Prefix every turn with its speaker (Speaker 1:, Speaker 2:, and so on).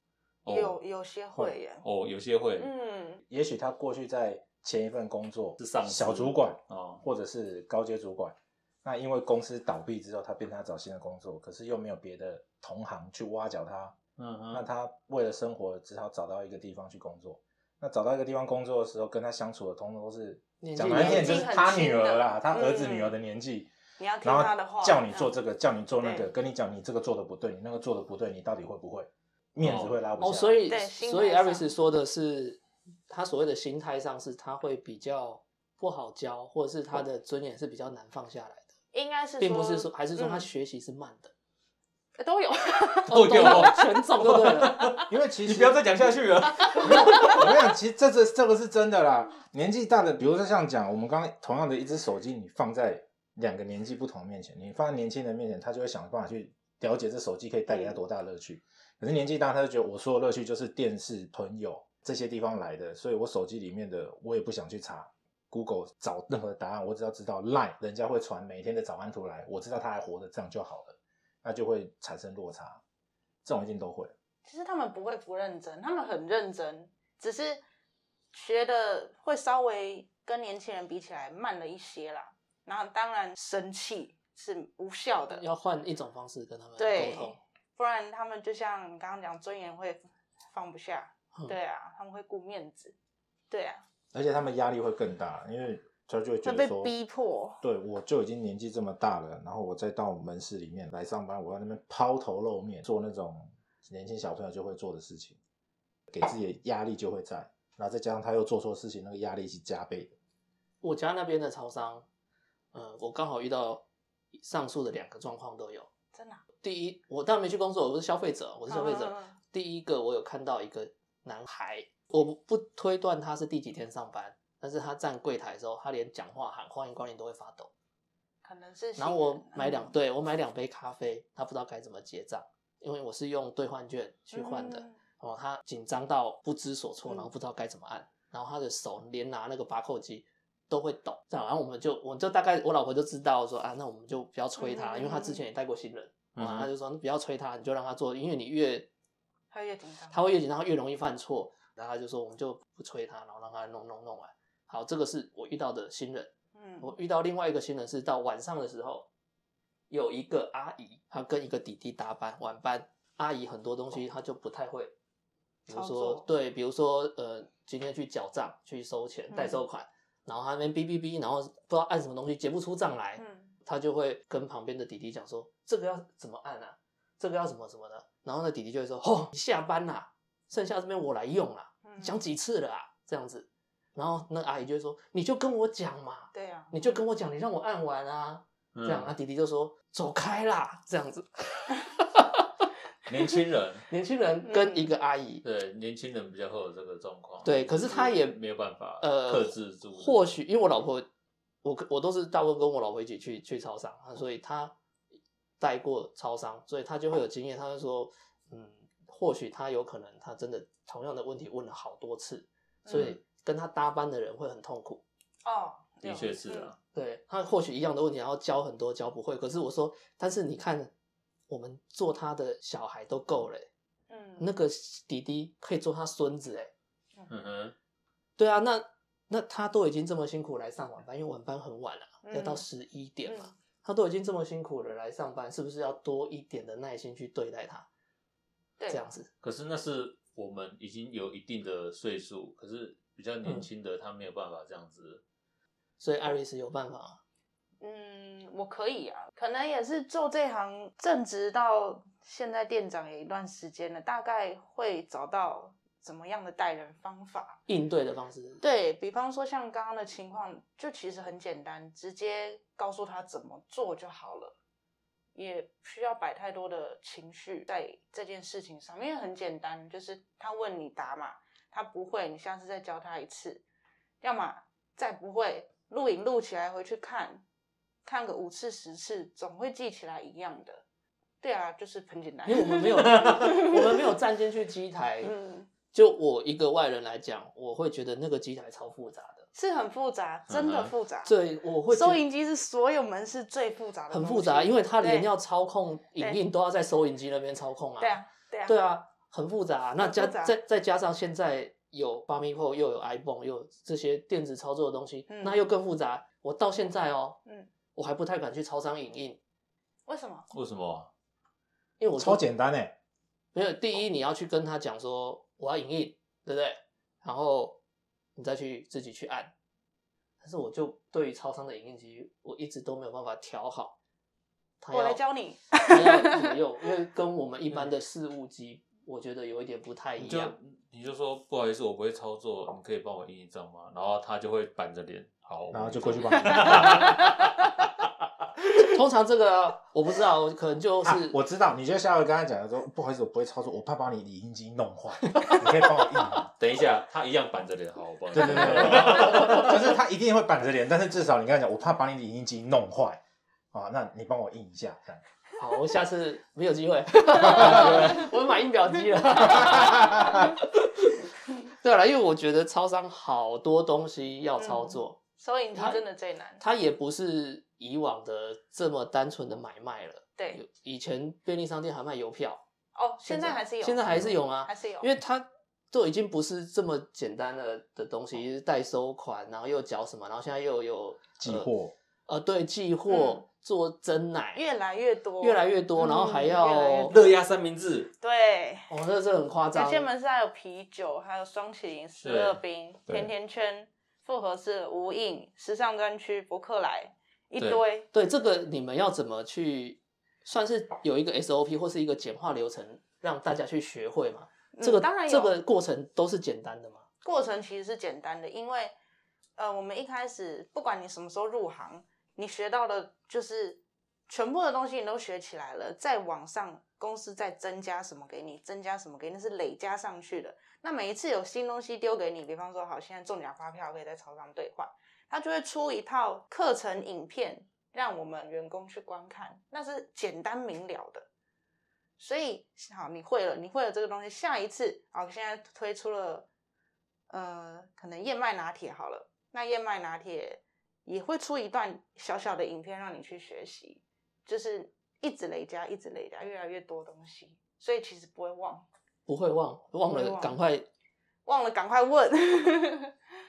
Speaker 1: 哦
Speaker 2: 有有些会耶，
Speaker 1: 哦，有些会
Speaker 2: 嗯，
Speaker 3: 也许他过去在前一份工作
Speaker 1: 是上司
Speaker 3: 小主管
Speaker 1: 哦，
Speaker 3: 或者是高阶主管，那因为公司倒闭之后，他变他找新的工作，可是又没有别的同行去挖角他，
Speaker 1: 嗯
Speaker 3: 那
Speaker 1: 哼，
Speaker 3: 他为了生活只好找到一个地方去工作。那找到一个地方工作的时候，跟他相处的通通都是
Speaker 4: 年纪
Speaker 3: 讲难听点，
Speaker 4: 年
Speaker 3: 就
Speaker 4: 纪
Speaker 3: 是
Speaker 2: 很
Speaker 3: 他
Speaker 2: 轻
Speaker 3: 女
Speaker 2: 的
Speaker 3: 儿啦，他儿子
Speaker 2: 嗯
Speaker 3: 女儿的年纪，
Speaker 2: 你要听
Speaker 3: 然
Speaker 2: 他的话
Speaker 3: 后，叫你做这个，叫你做那
Speaker 2: 对
Speaker 3: 个，跟你讲你这个做的不对，你那个做的不对，你到底会不会？面子会拉不下。
Speaker 4: 哦，所以
Speaker 2: 对心态
Speaker 4: 所以
Speaker 2: 上
Speaker 4: Iris 说的是，他所谓的心态上是他会比较不好教，或者是他的尊严是比较难放下来的，
Speaker 2: 应该是
Speaker 4: 并不是说还是说
Speaker 2: 嗯
Speaker 4: 他学习是慢 的，
Speaker 2: 都有。
Speaker 1: 都有
Speaker 4: 哦全中就对 了。
Speaker 3: 因为其实
Speaker 1: 你不要再讲下去了。
Speaker 3: 我跟你讲，其实这这这个是真的啦。年纪大的，比如说像讲，我们刚刚同样的一只手机，你放在两个年纪不同面前，你放在年轻人面前，他就会想办法去了解这手机可以带给他多大的乐趣。可是年纪大，他就觉得我所有乐趣就是电视、朋友这些地方来的，所以我手机里面的我也不想去查 Google 找任何答案，我只要知道 Line 人家会传每天的早安图来，我知道他还活着，这样就好了，那就会产生落差。这种一定都会。
Speaker 2: 其实他们不会不认真，他们很认真，只是学的会稍微跟年轻人比起来慢了一些啦。然后当然生气是无效的，
Speaker 4: 要换一种方式跟他们
Speaker 2: 对
Speaker 4: 沟通。
Speaker 2: 不然他们就像你刚刚讲，尊严会放不下。
Speaker 4: 嗯
Speaker 2: 对啊，他们会顾面子，对啊，
Speaker 3: 而且他们压力会更大，因为他就会觉得
Speaker 2: 会被
Speaker 3: 说，
Speaker 2: 逼迫。
Speaker 3: 对我就已经年纪这么大了，然后我再到门市里面来上班，我要那边抛头露面做那种年轻小朋友就会做的事情，给自己的压力就会在，然后再加上他又做错事情，那个压力是加倍的。
Speaker 4: 我家那边的超商，呃，我刚好遇到上述的两个状况都有。
Speaker 2: 真的啊、
Speaker 4: 第一，我当然没去工作，我是消费者，我是消费者。
Speaker 2: 嗯嗯嗯
Speaker 4: 第一个，我有看到一个男孩，我不不推断他是第几天上班，但是他站柜台的时候，他连讲话喊“欢迎光临”都会发抖。
Speaker 2: 可能是新人。
Speaker 4: 然后我买两，
Speaker 2: 嗯
Speaker 4: 对我买两杯咖啡，他不知道该怎么结账，因为我是用兑换券去换的。
Speaker 2: 嗯
Speaker 4: 哦，他紧张到不知所措，
Speaker 2: 嗯
Speaker 4: 然后不知道该怎么按，然后他的手连拿那个拔扣机都会抖，这样，然后我们就我就大概我老婆就知道说啊，那我们就不要催他，
Speaker 2: 嗯
Speaker 4: 因为他之前也带过新人，
Speaker 3: 嗯
Speaker 4: 啊，他就说你不要催他，你就让他做，因为你越
Speaker 2: 他越紧张，
Speaker 4: 他会越紧张，他越容易犯错，然后他就说我们就不催他，然后让他弄弄弄完。好，这个是我遇到的新人，
Speaker 2: 嗯，
Speaker 4: 我遇到另外一个新人是到晚上的时候，有一个阿姨，她跟一个弟弟搭班晚班，阿姨很多东西她就不太会，比如
Speaker 2: 操
Speaker 4: 说
Speaker 2: 作
Speaker 4: 对，比如说呃，今天去缴账、去收钱、
Speaker 2: 嗯
Speaker 4: 代收款，然后她那边哔哔哔，然后不知道按什么东西结不出账来，
Speaker 2: 嗯，
Speaker 4: 他就会跟旁边的弟弟讲说：“这个要怎么按啊？这个要什么什么的。”然后那弟弟就会说：“哦，你下班啦、剩下这边我来用啦、
Speaker 2: 嗯
Speaker 4: 讲几次了啊？这样子。”然后那阿姨就会说：“你就跟我讲嘛，
Speaker 2: 对啊，
Speaker 4: 你就跟我讲，你让我按完啊。” 这样，那、
Speaker 1: 嗯
Speaker 4: 弟弟就说：“走开啦！”这样子，
Speaker 1: 年轻人，
Speaker 4: 年轻人跟一个阿姨，
Speaker 1: 对年轻人比较会有这个状况。
Speaker 4: 对可是他也
Speaker 1: 没有办法
Speaker 4: 呃
Speaker 1: 克制住。
Speaker 4: 或许因为我老婆，我我都是大部分跟我老婆一起去去超商，啊所以她带过超商，所以她就会有经验。她就说，嗯，或许她有可能她真的同样的问题问了好多次，所以跟她搭班的人会很痛苦。
Speaker 2: 哦，
Speaker 1: 的确是啊，
Speaker 4: 对她或许一样的问题，然后教很多教不会。可是我说，但是你看，我们做他的小孩都够了欸、
Speaker 2: 嗯，嗯，
Speaker 4: 那个弟弟可以做他孙子哎、
Speaker 1: 嗯哼，
Speaker 4: 对啊，那那他都已经这么辛苦来上晚班，因为晚班很晚了、
Speaker 2: 嗯
Speaker 4: 要到十一点嘛。他都已经这么辛苦了来上班，是不是要多一点的耐心去对待他？
Speaker 2: 对
Speaker 4: 这样子，
Speaker 1: 可是那是我们已经有一定的岁数，可是比较
Speaker 4: 嗯
Speaker 1: 年轻的他没有办法这样子。
Speaker 4: 所以艾瑞斯有办法吗。
Speaker 2: 嗯，我可以啊，可能也是做这行正职到现在店长也一段时间了，大概会找到怎么样的待人方法。
Speaker 4: 应对的方式，
Speaker 2: 对比方说像刚刚的情况，就其实很简单，直接告诉他怎么做就好了，也不需要摆太多的情绪在这件事情上，因为很简单，就是他问你答嘛，他不会，你下次再教他一次，要么再不会录影录起来回去看，看个五次十次，总会记起来一样的。对啊，就是很简单，
Speaker 4: 因为我们 没有，我们没有站进去机台。
Speaker 2: 嗯，
Speaker 4: 就我一个外人来讲，我会觉得那个机台超复杂的。
Speaker 2: 是很复杂，真的
Speaker 1: 嗯哼
Speaker 2: 复杂。
Speaker 4: 对，我会觉得
Speaker 2: 收银机是所有门市最复杂的东
Speaker 4: 很
Speaker 2: 西，
Speaker 4: 复杂，因为他连
Speaker 2: 对
Speaker 4: 要操控影
Speaker 2: 对
Speaker 4: 印都要在收银机那边操控
Speaker 2: 对啊，对啊，
Speaker 4: 对啊，很复杂、那加
Speaker 2: 复杂
Speaker 4: 再再加上现在有 b a m i p o 又有 iPhone，又有这些电子操作的东西，
Speaker 2: 嗯
Speaker 4: 那又更复杂。我到现在哦，
Speaker 2: 嗯，
Speaker 4: 我还不太敢去超商影印，
Speaker 2: 为什么？
Speaker 1: 为什么？啊
Speaker 4: 因为我
Speaker 3: 超简单哎、
Speaker 4: 没有第一，你要去跟他讲说我要影印，对不对？然后你再去自己去按。但是我就对于超商的影印机，我一直都没有办法调好。它
Speaker 2: 我来
Speaker 4: 要
Speaker 2: 教你。
Speaker 4: 它要怎么用？因为跟我们一般的事务机，我觉得有一点不太
Speaker 1: 嗯你
Speaker 4: 一
Speaker 1: 就
Speaker 4: 样。
Speaker 1: 你就说不好意思，我不会操作，你可以帮我印一张吗？然后他就会板着脸，好，我
Speaker 3: 然后就
Speaker 1: 印
Speaker 3: 过去 帮
Speaker 4: 通常这个我不知道，可能就是、
Speaker 3: 啊，我知道，你就下回跟他讲说，不好意思，我不会操作，我怕把你理音机弄坏，你可以帮我印吗？
Speaker 1: 等一下，他一样板着脸，好，我帮你。
Speaker 3: 对对对 对，就是他一定会板着脸，但是至少你跟他讲，我怕把你理音机弄坏啊，那你帮我印一下，这样
Speaker 4: 好，我下次没有机 会， 我买印表机 了。对啊了，因为我觉得超商好多东西要操作，
Speaker 2: 收银机
Speaker 4: 它
Speaker 2: 真的最难，
Speaker 4: 它也不是以往的这么单纯的买卖了。
Speaker 2: 对
Speaker 4: 以前便利商店还卖邮票，
Speaker 2: 哦，现在还是有，嗯
Speaker 4: 现在还是有吗？
Speaker 2: 还是有，
Speaker 4: 因为它都已经不是这么简单的的东
Speaker 2: 哦
Speaker 4: 西，就是代收款，然后又缴什么，然后现在又有
Speaker 3: 寄货。
Speaker 4: 呃呃对寄货、
Speaker 2: 嗯
Speaker 4: 做蒸奶，
Speaker 2: 越来越多，
Speaker 4: 越来越多，然后还要
Speaker 2: 嗯越来越多
Speaker 4: 哦，
Speaker 1: 热压三明治，
Speaker 2: 对。
Speaker 4: 那这很夸
Speaker 2: 有
Speaker 4: 张。
Speaker 2: 些门市还有啤酒，还有双麒麟、十二冰、
Speaker 3: 对
Speaker 2: 甜甜圈、复合式的无印、时尚专区、博客来，一堆。
Speaker 4: 对这个你们要怎么去，算是有一个 SOP 或是一个简化流程，让大家去学会嘛？
Speaker 2: 嗯
Speaker 4: 这个
Speaker 2: 当然有
Speaker 4: 这个过程都是简单的嘛？
Speaker 2: 过程其实是简单的，因为呃，我们一开始不管你什么时候入行，你学到的就是全部的东西你都学起来了，再往上公司再增加什么给你，增加什么给你，那是累加上去的。那每一次有新东西丢给你，比方说好，现在中奖发票可以在超商兑换，他就会出一套课程影片让我们员工去观看，那是简单明了的。所以好，你会了，你会了这个东西，下一次好，现在推出了，呃，可能燕麦拿铁好了，那燕麦拿铁也会出一段小小的影片让你去学习，就是一直累加，一直累加，越来越多东西，所以其实不会忘，
Speaker 4: 不会忘，忘
Speaker 2: 不会
Speaker 4: 了
Speaker 2: 忘
Speaker 4: 赶快
Speaker 2: 忘了赶快问